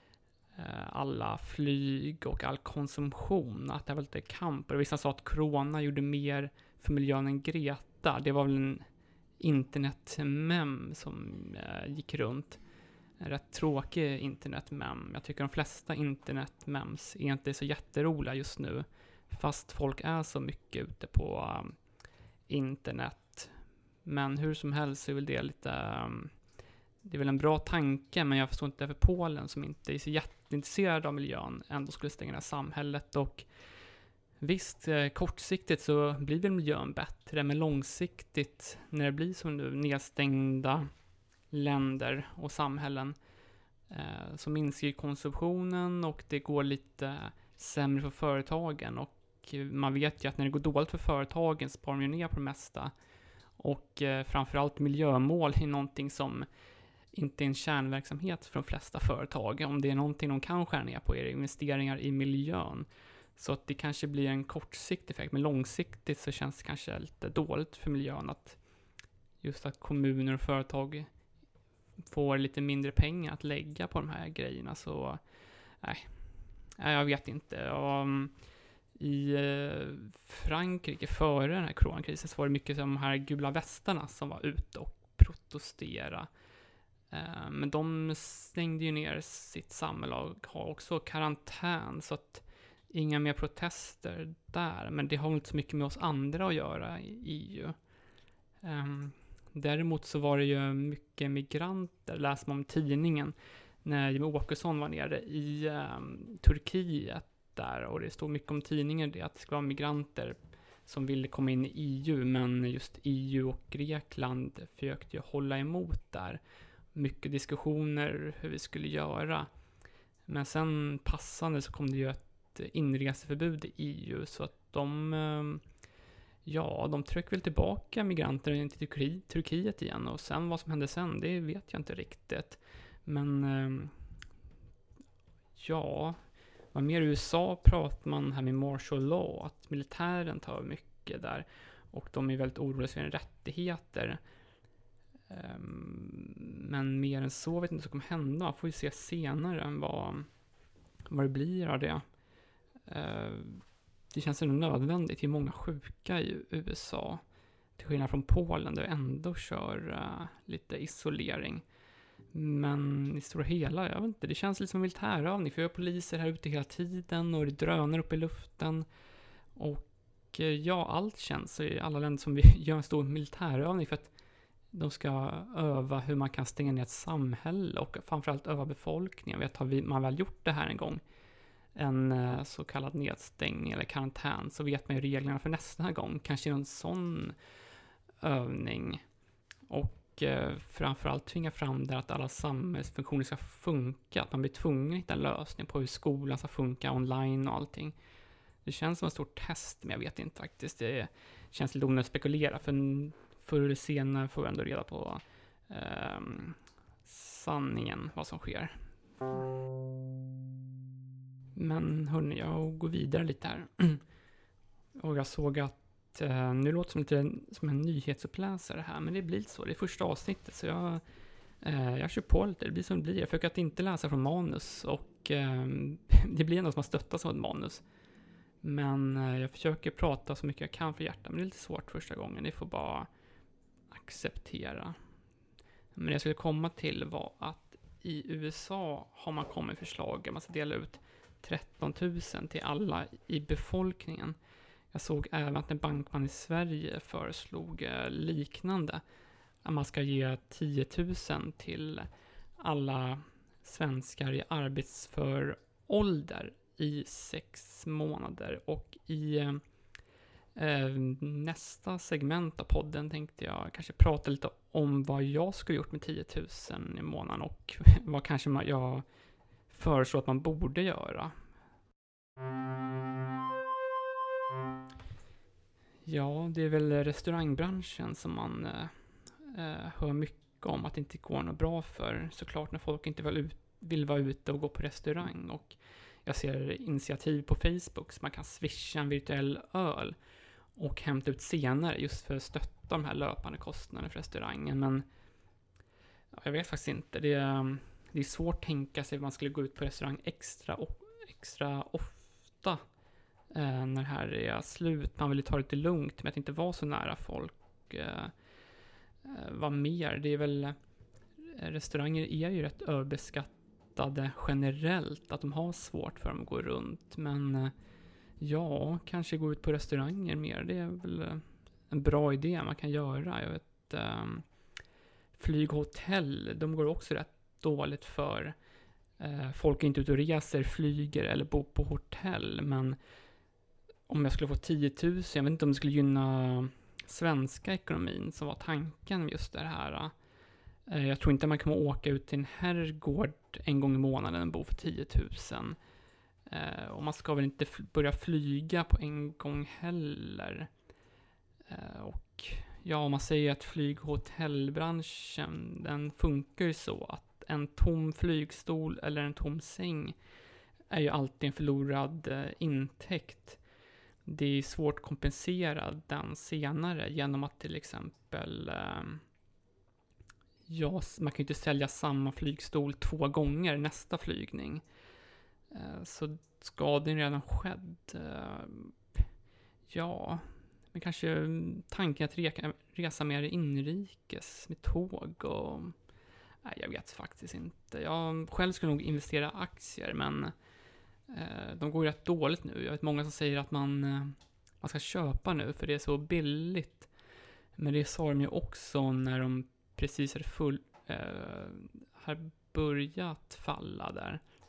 eh, alla flyg och all konsumtion, att det var lite kamp. Och vissa sa att corona gjorde mer för miljön än Greta. Det var väl en internetmem som eh, gick runt en rätt tråkig internetmem. Jag tycker de flesta internetmems är inte så jätteroliga just nu. Fast folk är så mycket ute på eh, internet. Men hur som helst är väl det lite... Ehm, det är väl en bra tanke, men jag förstår inte varför Polen, som inte är så jätteintresserad av miljön, ändå skulle stänga det här samhället. Och visst, eh, kortsiktigt så blir väl miljön bättre, men långsiktigt, när det blir som nu, nedstängda länder och samhällen eh, så minskar ju konsumtionen och det går lite sämre för företagen och man vet ju att när det går dåligt för företagen sparar de ju ner på det mesta. Och eh, framförallt miljömål är någonting som inte är en kärnverksamhet för de flesta företag. Om det är någonting de kan skära ner på är det investeringar i miljön. Så att det kanske blir en kortsiktig effekt, men långsiktigt så känns det kanske lite dåligt för miljön att just att kommuner och företag får lite mindre pengar att lägga på de här grejerna. Så nej, jag vet inte. Och, mm, i eh, Frankrike före den här coronakrisen så var det mycket de här gula västarna som var ute och protesterade. Eh, men de stängde ju ner sitt samhälle och har också karantän så att inga mer protester där. Men det har väl inte så mycket med oss andra att göra i EU. Ehm, däremot så var det ju mycket migranter, läser man om tidningen, när Jimmie Åkesson var nere i ehm, Turkiet där och det stod mycket om tidningen det att det skulle vara migranter som ville komma in i EU, men just EU och Grekland försökte ju hålla emot där. Mycket diskussioner hur vi skulle göra. Men sen passande så kom det ju ett inreseförbud i EU, så att de eh, Ja, de tryckte väl tillbaka migranter till Turkiet igen och sen vad som hände sen, det vet jag inte riktigt. Men eh, ja, vad mer i USA pratar man här med martial law, att militären tar mycket där och de är väldigt oroliga för sina rättigheter. Ehm, men mer än så vet jag inte vad som kommer hända, får ju se senare vad, vad det blir av det. Ehm, det känns ändå nödvändigt. Det är många sjuka i USA. Till skillnad från Polen där vi ändå kör eh, lite isolering. Men i stora hela, jag vet inte, det känns lite som en militärövning. För vi har poliser här ute hela tiden och det drönar upp i luften. Och eh, ja, allt känns i alla länder som vi gör en stor militärövning för att de ska öva hur man kan stänga ner ett samhälle och framförallt öva befolkningen. Vet, har man väl gjort det här en gång en eh, så kallad nedstängning eller karantän så vet man ju reglerna för nästa gång. Kanske en sån övning. Och eh, framförallt tvinga fram det att alla samhällsfunktioner ska funka. Att man blir tvungen att hitta en lösning på hur skolan ska funka online och allting. Det känns som ett stort test, men jag vet inte faktiskt. Det känns lite onödigt att spekulera, för förr eller senare får vi ändå reda på eh, sanningen, vad som sker. Men hörni, jag går vidare lite här. Och jag såg att, Eh, nu låter det som, lite som en nyhetsuppläsare här, men det blir så. Det är första avsnittet, så jag, eh, jag kör på lite. Det blir som det blir. Jag försöker att inte läsa från manus och ehm, det blir ändå som att stöttas av ett manus. Men eh, jag försöker prata så mycket jag kan för hjärtat, men det är lite svårt första gången. Ni får bara acceptera. Men det jag skulle komma till var att i USA har man kommit förslag att man ska dela ut 13 000 till alla i befolkningen. Jag såg även att en bankman i Sverige föreslog eh, liknande. Att man ska ge 10 000 till alla svenskar i arbetsför ålder i sex månader. Och i eh, eh, nästa segment av podden tänkte jag kanske prata lite om vad jag skulle gjort med 10 000 i månaden och vad kanske jag föreslår att man borde göra. Ja, det är väl restaurangbranschen som man eh, eh, hör mycket om att det inte går något bra för. Såklart när folk inte vill, ut, vill vara ute och gå på restaurang. Och jag ser initiativ på Facebook så man kan swisha en virtuell öl och hämta ut senare just för att stötta de här löpande kostnaderna för restaurangen. Men ja, jag vet faktiskt inte. Det är, det är svårt att tänka sig att man skulle gå ut på restaurang extra, extra ofta eh, när det här är slut. Man vill ju ta det lite lugnt med att inte vara så nära folk. Eh, eh vad mer? Det är väl, eh, restauranger är ju rätt överbeskattade generellt, att de har svårt för dem att gå runt. Men eh, ja, kanske gå ut på restauranger mer. Det är väl eh, en bra idé man kan göra. Jag vet, eh, flyghotell, de går också rätt dåligt för. Folk är inte ute och reser, flyger eller bor på hotell, men om jag skulle få 10 000, jag vet inte om det skulle gynna svenska ekonomin som var tanken med just det här. Eh, jag tror inte man kommer åka ut till en herrgård en gång i månaden och bo för 10 000. Eh, och man ska väl inte börja flyga på en gång heller. Eh, och ja, om man säger att flyg och den funkar ju så att en tom flygstol eller en tom säng är ju alltid en förlorad eh, intäkt. Det är svårt att kompensera den senare genom att till exempel ehm, ja, man kan ju inte sälja samma flygstol två gånger nästa flygning. Eh, så skadan redan skedd. Eh, ja, men kanske mm, tanken att reka, resa mer inrikes med tåg och... Nej, jag vet faktiskt inte. Jag själv skulle nog investera i aktier, men eh, Eh, de går ju rätt dåligt nu. Jag vet många som säger att man, eh, man ska köpa nu, för det är så billigt. Men det sa de ju också när de precis hade full, eh, hade börjat falla där.